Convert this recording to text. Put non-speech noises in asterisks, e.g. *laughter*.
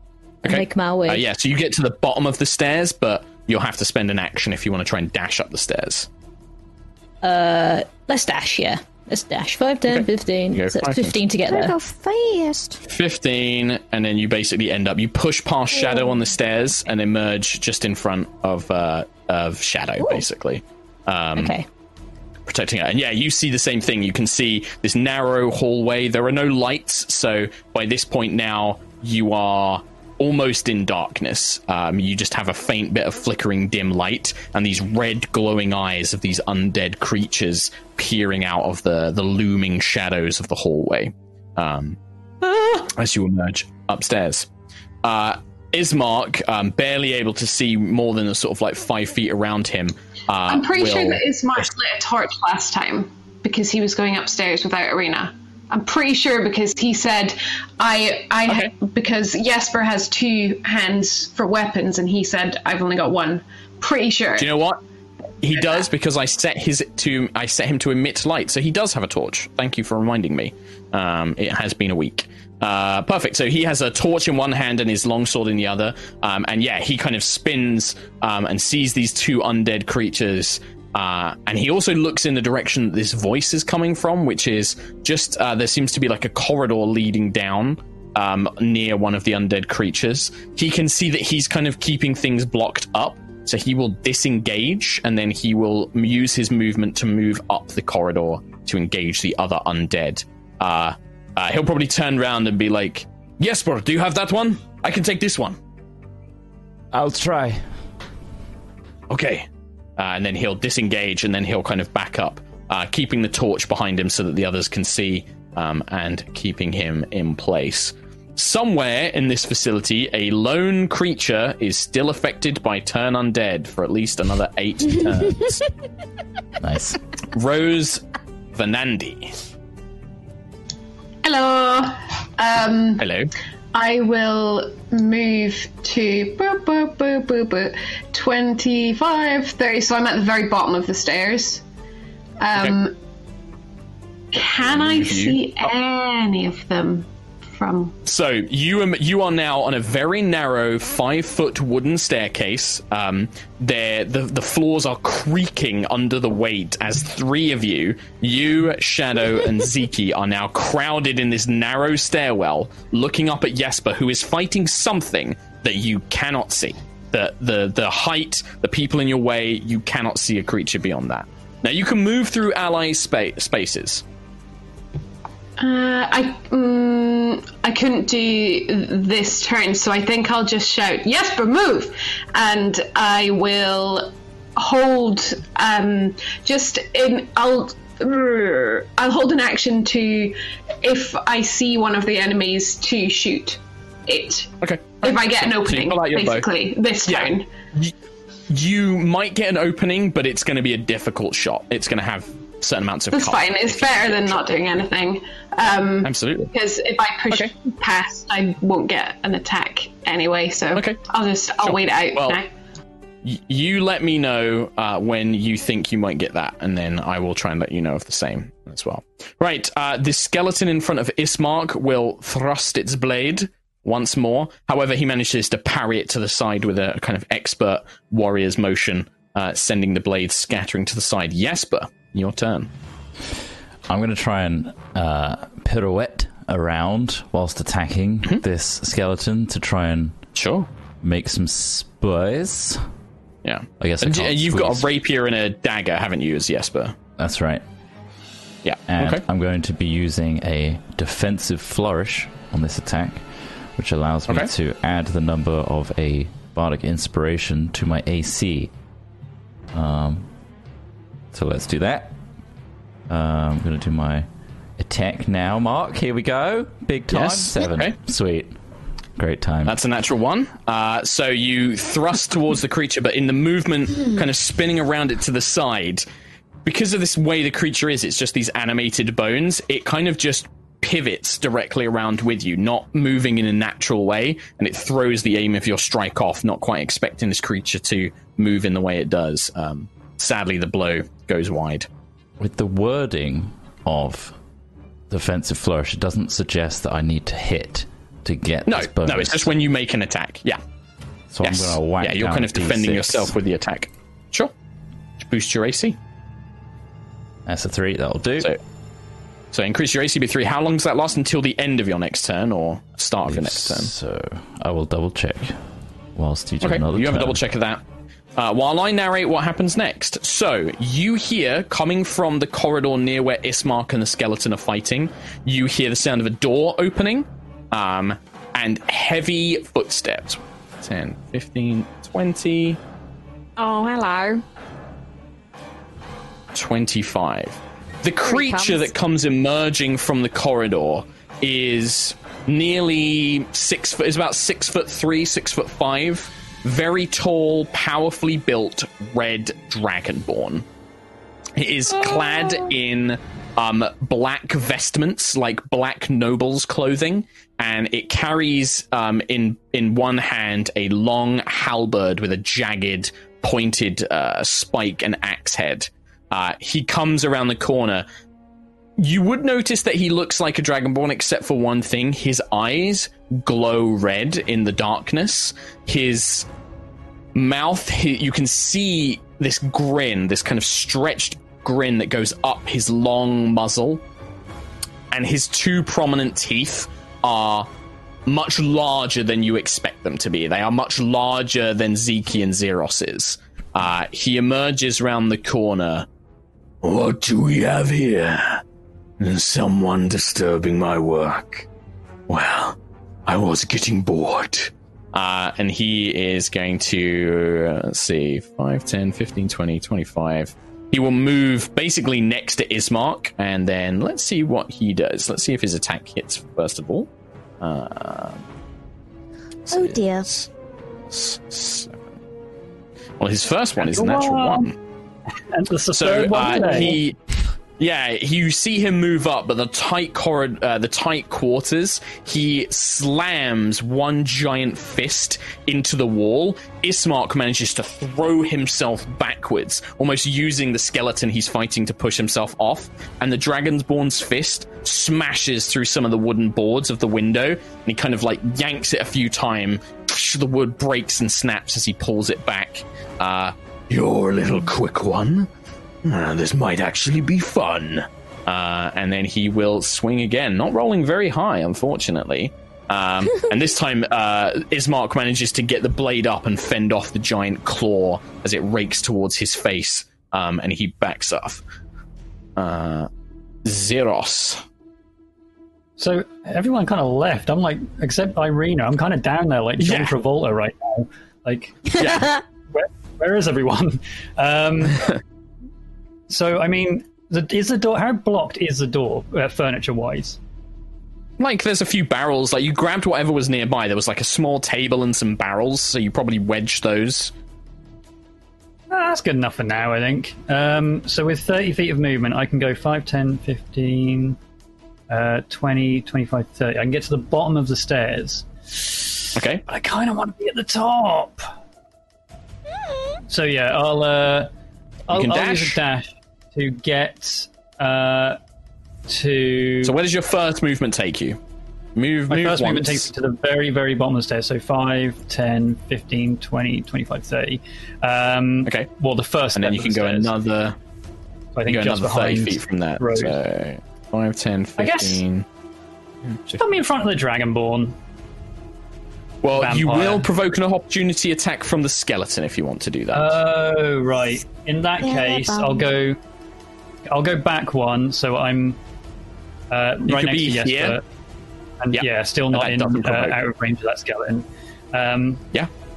and Okay. Make my way. Uh, yeah, so you get to the bottom of the stairs, but you'll have to spend an action if you want to try and dash up the stairs. Uh, let's dash, yeah. Let's dash. 5, 10, Okay. 15. You go So that's five, 15 to get there. go fast. 15, and then you basically end up, you push past Shadow on the stairs and emerge just in front of uh, of Shadow, basically. Um, Okay. protecting her. And yeah, you see the same thing. You can see this narrow hallway. There are no lights, so by this point now, you are almost in darkness. Um, you just have a faint bit of flickering dim light and these red glowing eyes of these undead creatures peering out of the, the looming shadows of the hallway um, as you emerge upstairs. Uh, Ismark, um, barely able to see more than a sort of like five feet around him. Uh, I'm pretty sure that Ismark lit a torch last time because he was going upstairs without Irina. I'm pretty sure because he said, "I, I," Okay. because Jesper has two hands for weapons, and he said, "I've only got one." Pretty sure. Do you know what? He does because I set his to I set him to emit light, so he does have a torch. Thank you for reminding me. Um, it has been a week. Uh, perfect. So he has a torch in one hand and his longsword in the other. Um, and yeah, he kind of spins um, and sees these two undead creatures. Uh, and he also looks in the direction that this voice is coming from, which is just uh, there seems to be like a corridor leading down um, near one of the undead creatures. He can see that he's kind of keeping things blocked up. So he will disengage and then he will use his movement to move up the corridor to engage the other undead. Uh, uh, he'll probably turn around and be like, Jesper, do you have that one? I can take this one. I'll try. Okay. Uh, and then he'll disengage and then he'll kind of back up, uh, keeping the torch behind him so that the others can see um, and keeping him in place. Somewhere in this facility, a lone creature is still affected by turn undead for at least another eight *laughs* turns. Nice. Rose Vanandi. Hello. Um, Hello. I will move to boop, boop, boop, boop, boop, 25, 30. So I'm at the very bottom of the stairs. Um, Can I see any of them from? So you am, you are now on a very narrow five foot wooden staircase. Um, there the the floors are creaking under the weight as three of you, you, Shadow, and *laughs* Ziki, are now crowded in this narrow stairwell, looking up at Jesper, who is fighting something that you cannot see. The the the height, the people in your way, you cannot see a creature beyond that. Now you can move through ally spa- spaces. Uh, I mm, I couldn't do this turn, so I think I'll just shout, Jesper, move! And I will hold, um, just in, I'll. I'll hold an action to, if I see one of the enemies, to shoot it. Okay. If I get an opening, out your bow. basically, this Yeah. turn. you might get an opening, but it's going to be a difficult shot. It's going to have certain amounts of. That's fine. It's better than not doing anything. Um, Absolutely. because if I push Okay. past, I won't get an attack anyway. So Okay. I'll just I'll Sure. wait out Well- now. Y- you let me know uh, when you think you might get that, and then I will try and let you know of the same as well. Right. Uh, the skeleton in front of Ismark will thrust its blade once more. However, he manages to parry it to the side with a kind of expert warrior's motion, uh, sending the blade scattering to the side. Jesper, your turn. I'm going to try and uh, pirouette around whilst attacking Mm-hmm. this skeleton to try and Sure. make some space. Yeah. I guess I And you've got a rapier and a dagger, haven't you, as Jesper? That's right. Yeah. And okay. I'm going to be using a defensive flourish on this attack, which allows me Okay. to add the number of a bardic inspiration to my AC. Um, so let's do that. Uh, I'm going to do my attack now, Mark. Here we go. Big time. Yes, Seven. okay. Sweet. Great time. That's a natural one. Uh, so you thrust towards the creature, but in the movement, kind of spinning around it to the side, because of this way the creature is, it's just these animated bones. It kind of just pivots directly around with you, not moving in a natural way, and it throws the aim of your strike off, not quite expecting this creature to move in the way it does. Um, sadly, the blow goes wide. With the wording of defensive flourish. It doesn't suggest that I need to hit to get No, this bonus. no, it's just when you make an attack. Yeah. so yes. I'm going to whack yeah, you're kind of defending D6. yourself with the attack. Sure. Boost your AC. That's a three. That'll do. So, so increase your AC by three. How long does that last until the end of your next turn or start of your next turn? So I will double check whilst you do Okay, another you have a double check of that. Uh, while I narrate what happens next. So, you hear, coming from the corridor near where Ismark and the skeleton are fighting, you hear the sound of a door opening um, and heavy footsteps. 10, 15, 20, Oh, hello. 25. The creature comes. that comes emerging from the corridor is nearly six foot, is about six foot three, six foot five. Very tall, powerfully built red dragonborn. It is clad in um, black vestments, like black nobles' clothing, and it carries um, in in one hand a long halberd with a jagged, pointed uh, spike and axe head. Uh, he comes around the corner. You would notice that he looks like a dragonborn, except for one thing: his eyes glow red in the darkness. His mouth, he, you can see this grin, this kind of stretched grin that goes up his long muzzle, and his two prominent teeth are much larger than you expect them to be. They are much larger than Zeke and Xeros's. Uh, he emerges round the corner. What do we have here? Someone disturbing my work. Well, I was getting bored. Uh, and he is going to, uh, let's see, 5, 10, 15, 20, 25. He will move basically next to Ismark, and then let's see what he does. Let's see if his attack hits, first of all. Uh, Oh dear. s- s- seven. Well, his first one is a natural one. And this is the So third one uh, he, yeah, you see him move up, but the tight uh, the tight quarters, he slams one giant fist into the wall. Ismark manages to throw himself backwards, almost using the skeleton he's fighting to push himself off. And the Dragonsborn's fist smashes through some of the wooden boards of the window, and he kind of like yanks it a few times. The wood breaks and snaps as he pulls it back. Uh, you're a little quick one. Uh, this might actually be fun. Uh, and then he will swing again, not rolling very high, unfortunately. Um, *laughs* and this time, uh, Ismark manages to get the blade up and fend off the giant claw as it rakes towards his face, um, and he backs off. Uh, Zeros. So everyone kind of left. I'm like, except Irina. I'm kind of down there, like John Yeah. Travolta right now. Like, *laughs* Yeah. where, where is everyone? Um, *laughs* so I mean, the, is the door? How blocked is the door, uh, furniture-wise? like, there's a few barrels. Like, you grabbed whatever was nearby. There was like a small table and some barrels, so you probably wedged those. Ah, that's good enough for now, I think. Um, so with 30 feet of movement, I can go 5, 10, 15, uh, 20, 25, 30. I can get to the bottom of the stairs, Okay. but I kind of want to be at the top. So yeah, I'll uh, I'll, can I'll use dash. a dash to get uh, to. So, where does your first movement take you? Move, my move first once. movement takes me to the very, very bottom of the stairs. So 5, 10, 15, 20, 25, 30. Um, Okay. Well, the first and then you can the go stairs. another I think just another 30 behind feet from that. So 5, 10, I guess- 15. Put me in front of the Dragonborn. Well, you will provoke an opportunity attack from the skeleton if you want to do that. Oh, right. In that Yeah, case, bum. I'll go. I'll go back one, so I'm uh, right could next to be Jesper, here. and Yeah. yeah, still not in uh, out of range of that skeleton. Um, yeah,